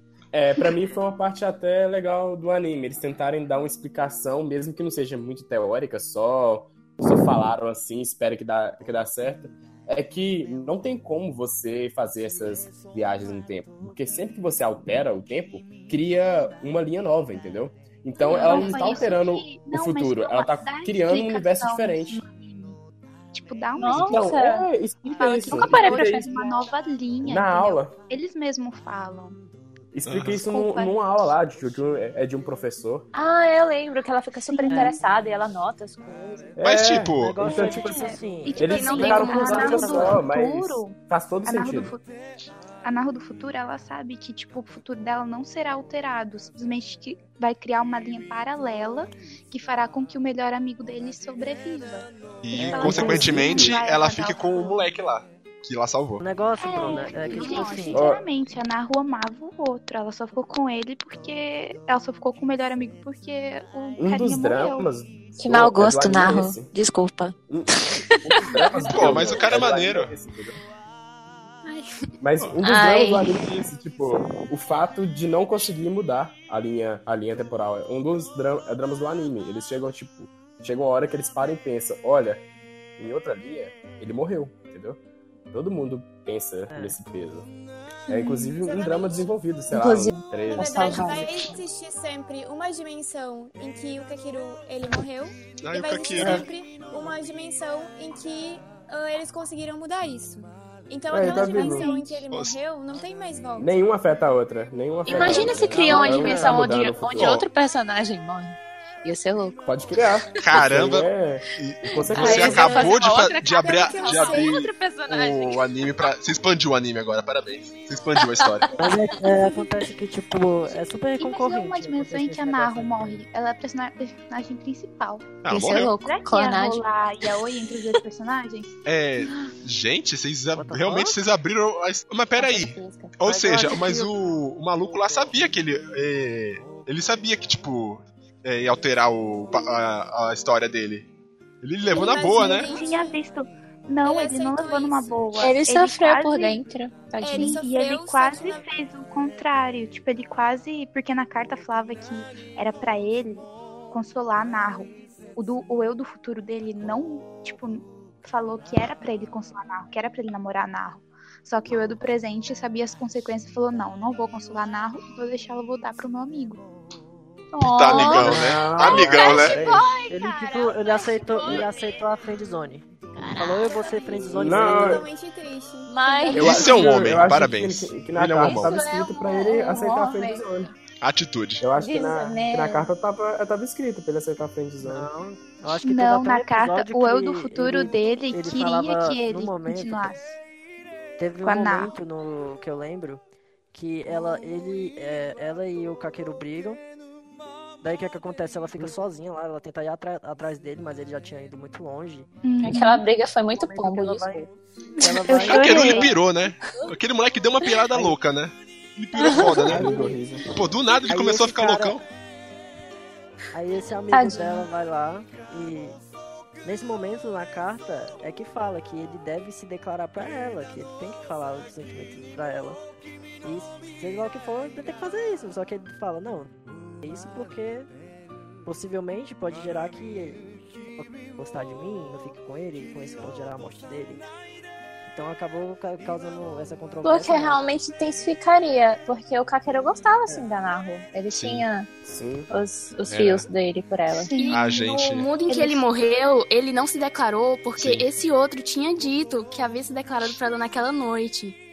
é, pra mim foi uma parte até legal do anime. Eles tentarem dar uma explicação, mesmo que não seja muito teórica, só, só falaram assim, espero que dá, que dá certo. É que não tem como você fazer essas viagens no tempo. Porque sempre que você altera o tempo, cria uma linha nova, entendeu? Então ela não foi tá isso alterando que- não, o mas futuro, calma, ela tá dá criando um universo explicação. diferente. Tipo, dá uma Nossa. explicação. Não, é, explica Fala que isso. Nunca parei pra explica fazer uma nova linha. isso Na entendeu? aula. Eles mesmos falam. Explica isso num, Desculpa. numa aula lá, de, de um- é de um professor. Ah, eu lembro que ela fica super né? interessada e ela nota as coisas. Mas, É, O tipo, negócio Então, é tipo tipo assim, assim. E, tipo, Eles ele não explicaram tem com a Naru do explicação, mas futuro. faz todo A Naru do sentido. futuro. A Naru do futuro, ela sabe que, tipo, o futuro dela não será alterado. Simplesmente que vai criar uma linha paralela que fará com que o melhor amigo dele sobreviva. e É, consequentemente inclusive, ela vai fica casar com com- o moleque lá, que ela salvou. O negócio, Bruna, é que tipo Gente, assim. sinceramente, a Naru amava o outro. Ela só ficou com ele porque. Ela só ficou com o melhor amigo porque o Um carinha dos morreu. dramas. Que mau do- é do gosto, anime Narro. esse. Desculpa. Um dos dramas Pô, do- mas o cara é do anime maneiro. esse, entendeu? Mas um dos Ai. dramas do anime é esse, tipo, o fato de não conseguir mudar a linha, a linha temporal. É Um dos dra- é dramas do anime. Eles chegam, tipo, chegam a hora que eles param e pensam, olha, em outra linha, ele morreu, entendeu? Todo mundo pensa É. nesse peso. É inclusive um drama desenvolvido, sei lá, Inclusive- uns três, Nossa, Na verdade, salvar. vai existir sempre uma dimensão em que o Kakiru ele morreu Aí e o vai existir Kakira. sempre uma dimensão em que ah, eles conseguiram mudar isso. Então, É, aquela tá vendo? dimensão em que ele Nossa. morreu não tem mais volta. Nenhum afeta a outra. Nenhum afeta a Imagina outra. se criou Não, uma não tá dimensão onde, mudando o futuro. onde outro personagem morre. Ia ser louco. Pode criar. Caramba, Isso aí É... você Consequência. Aí você vai fazer acabou de, uma fa- outra um de abrir, a- que eu de sei. abrir Outro personagem. o anime pra. Você expandiu o anime agora, parabéns. Você expandiu a história. Mas é, é, acontece que, tipo, é super Imagina concorrente. uma dimensão em acontece que a esse Naru negócio. morre. Ela é a persona- personagem principal. Ah, Ia ser morreu. é louco. Será que ia Clonagem. rolar Yaoi entre os dois personagens? É. Gente, vocês ab- What the realmente fuck? vocês abriram. A... his- Mas peraí. Ou Mas eu seja, acho mas que- o, o maluco lá sabia que ele. é, Ele sabia que, tipo, é, ia alterar o, pa- a, a história dele. Ele levou na boa, né? Ele tinha visto. Não, Ele ele, não aceitou levou numa isso. boa. Ele sofreu quase- por dentro. Tadinho. Ele E É, ele um sofreu, quase só que na- fez o contrário. Tipo, ele quase. Porque na carta falava que era pra ele consolar a Naru. O, do, o eu do futuro dele não, tipo, falou que era pra ele consolar a Naru, que era pra ele namorar a Naru. Só que o eu do presente sabia as consequências e falou: Não, não vou consolar a Naru, vou deixar ela voltar pro meu amigo. Tá amigão, né? Amigão, né? Ele, tipo, ele tá aceitou, ele aceitou a friendzone. Falou, eu vou ser friendzone. Não, dele. Totalmente triste. Mas Eu- Isso é um homem, eu acho parabéns. Que, que na Ele é um carta homem. tava escrito pra ele aceitar a friendzone. Atitude. Eu acho que Diz, na, né? que na carta tava, tava escrito pra ele aceitar a friendzone. Não, eu acho que teve não, até um na carta, episódio o eu que do futuro ele- dele ele queria falava que ele no momento- continuasse. Teve com a um Nao. momento no, que eu lembro que ela, ele, é, ela e o Kakeru brigam. Daí o que, é que acontece? Ela fica sozinha lá, ela tenta ir atra- atrás dele, mas ele já tinha ido muito longe. Aquela briga foi muito Momento que pombo. ela vai- que ela Eu vai- chorei. Aquele ele pirou, né? Aquele moleque deu uma pirada louca, né? Ele pirou foda, né? Pô, do nada ele Aí começou a esse ficar cara- loucão. Aí esse amigo Tadinho. dela vai lá e nesse momento na carta é que fala que ele deve se declarar pra ela, que ele tem que falar os sentimentos pra ela. E seja lá o que for, ele tem que fazer isso. Só que ele fala, não, é isso porque possivelmente pode gerar que gostar de mim, eu fique com ele, e com isso pode gerar a morte dele. Então acabou ca- causando essa Porque controvérsia. né? realmente intensificaria. Porque o Kakeru gostava assim da Naru. Ele Sim. tinha Sim. os, os É. fios dele por ela. Sim. Ah, No gente. mundo em que ele Ele- morreu, ele não se declarou porque Sim. esse outro tinha dito que havia se declarado pra ela naquela noite.